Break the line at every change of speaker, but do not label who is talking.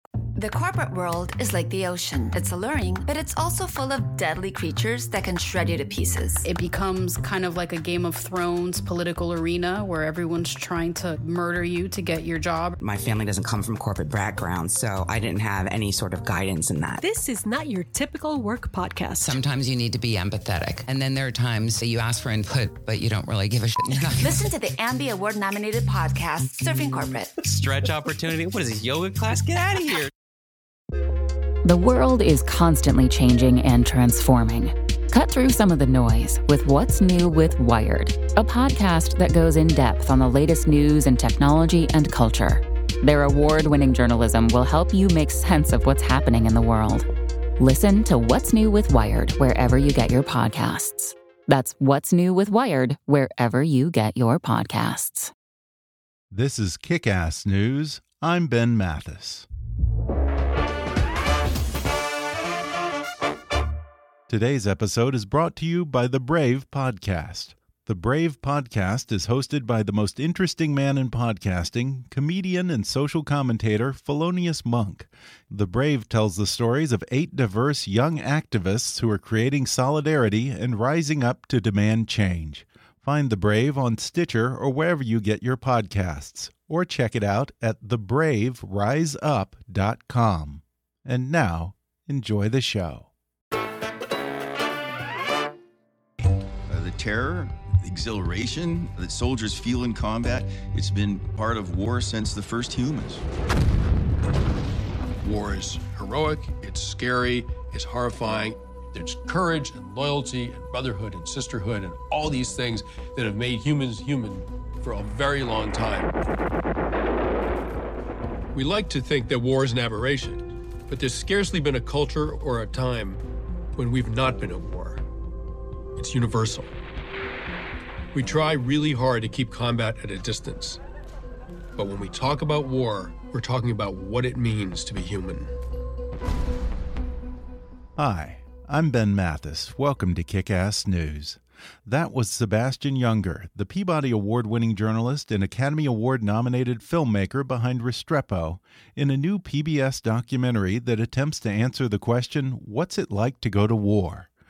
The corporate world is like the ocean. It's alluring, but it's also full of deadly creatures that can shred you to pieces.
It becomes kind of like a Game of Thrones political arena where everyone's trying to murder you to get your job.
My family doesn't come from corporate background, so I didn't have any sort of guidance in that.
This is not your typical work podcast.
Sometimes you need to be empathetic, and then there are times that you ask for input, but you don't really give a shit.
Listen to the Ambie Award nominated podcast, Surfing Corporate.
Stretch opportunity? What is this, yoga class? Get out of here.
The world is constantly changing and transforming. Cut through some of the noise with What's New with Wired, a podcast that goes in depth on the latest news and technology and culture. Their award winning journalism will help you make sense of what's happening in the world. Listen to What's New with Wired wherever you get your podcasts. That's What's New with Wired wherever you get your podcasts.
This is Kick Ass News. I'm Ben Mathis. Today's episode is brought to you by the Brave Podcast. The Brave Podcast is hosted by the most interesting man in podcasting, comedian and social commentator Felonious Monk. The Brave tells the stories of eight diverse young activists who are creating solidarity and rising up to demand change. Find The Brave on Stitcher or wherever you get your podcasts, or check it out at thebraveriseup.com. And now, enjoy the show.
Terror, exhilaration that soldiers feel in combat. It's been part of war since the first humans.
War is heroic, it's scary, it's horrifying. There's courage and loyalty and brotherhood and sisterhood and all these things that have made humans human for a very long time. We like to think that war is an aberration, but there's scarcely been a culture or a time when we've not been at war. It's universal. We try really hard to keep combat at a distance. But when we talk about war, we're talking about what it means to be human.
Hi, I'm Ben Mathis. Welcome to Kick Ass News. That was Sebastian Junger, the Peabody Award winning journalist and Academy Award nominated filmmaker behind Restrepo, in a new PBS documentary that attempts to answer the question What's it like to go to war?